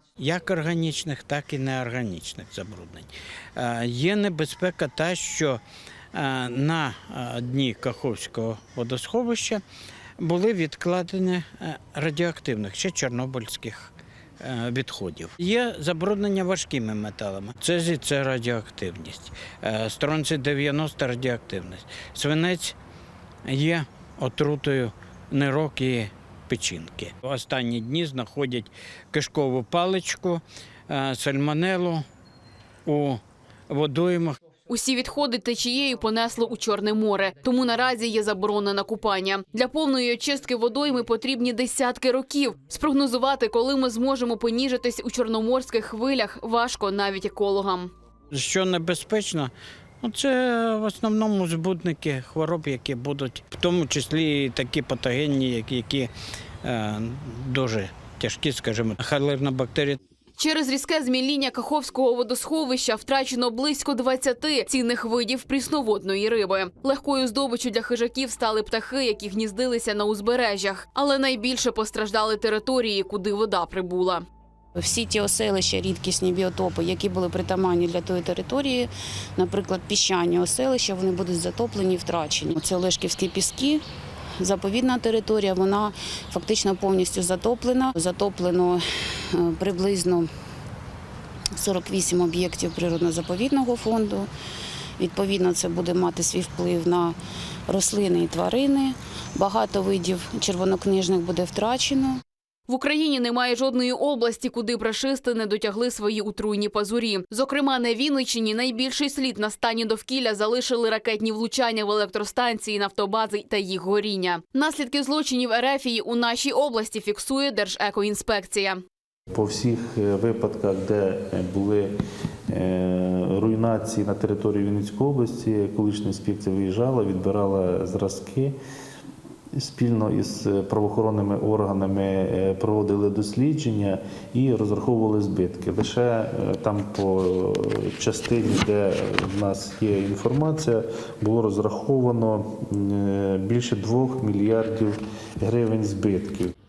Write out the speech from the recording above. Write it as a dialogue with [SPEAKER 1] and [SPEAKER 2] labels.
[SPEAKER 1] як органічних, так і неорганічних забруднень. Е, Є небезпека та, що е, на е, дні Каховського водосховища були відкладені е, радіоактивних ще чорнобильських е, відходів. Є забруднення важкими металами. Цезій – це радіоактивність, е, стронцій 90 радіоактивність. Свинець є отрутою нирок і печінки. В останні дні знаходять кишкову паличку, сальмонелу у водоймах.
[SPEAKER 2] Усі відходи течією понесло у Чорне море, тому наразі є заборона на купання. Для повної очистки водойми потрібні десятки років. Спрогнозувати, коли ми зможемо поніжитись у чорноморських хвилях, важко навіть екологам.
[SPEAKER 1] Що небезпечно, ну це в основному збудники хвороб, які будуть, в тому числі такі патогенні, які, які е, дуже тяжкі, скажімо, халерна бактерія.
[SPEAKER 2] Через різке зміління Каховського водосховища втрачено близько 20 цінних видів прісноводної риби. Легкою здобиччю для хижаків стали птахи, які гніздилися на узбережжях, але найбільше постраждали території, куди вода прибула.
[SPEAKER 3] Всі ті оселища, рідкісні біотопи, які були притаманні для тої території, наприклад, піщані оселища, вони будуть затоплені і втрачені. Це Олешківські піски. Заповідна територія, вона фактично повністю затоплена. Затоплено е, приблизно 48 об'єктів природно-заповідного фонду. Відповідно, це буде мати свій вплив на рослини і тварини. Багато видів червонокнижних буде втрачено.
[SPEAKER 2] В Україні немає жодної області, куди б рашисти не дотягли свої отруйні пазурі. Зокрема, на Вінниччині найбільший слід на стані довкілля залишили ракетні влучання в електростанції, нафтобази та їх горіння. Наслідки злочинів Ерефії у нашій області фіксує Держекоінспекція.
[SPEAKER 4] По всіх е, випадках, де е, були е, руйнації на території Вінницької області, екологічна інспекція виїжджала, відбирала зразки. Спільно із правоохоронними органами е, проводили дослідження і розраховували збитки. Лише е, там по частині, де в нас є інформація, було розраховано е, більше 2 мільярдів гривень збитків.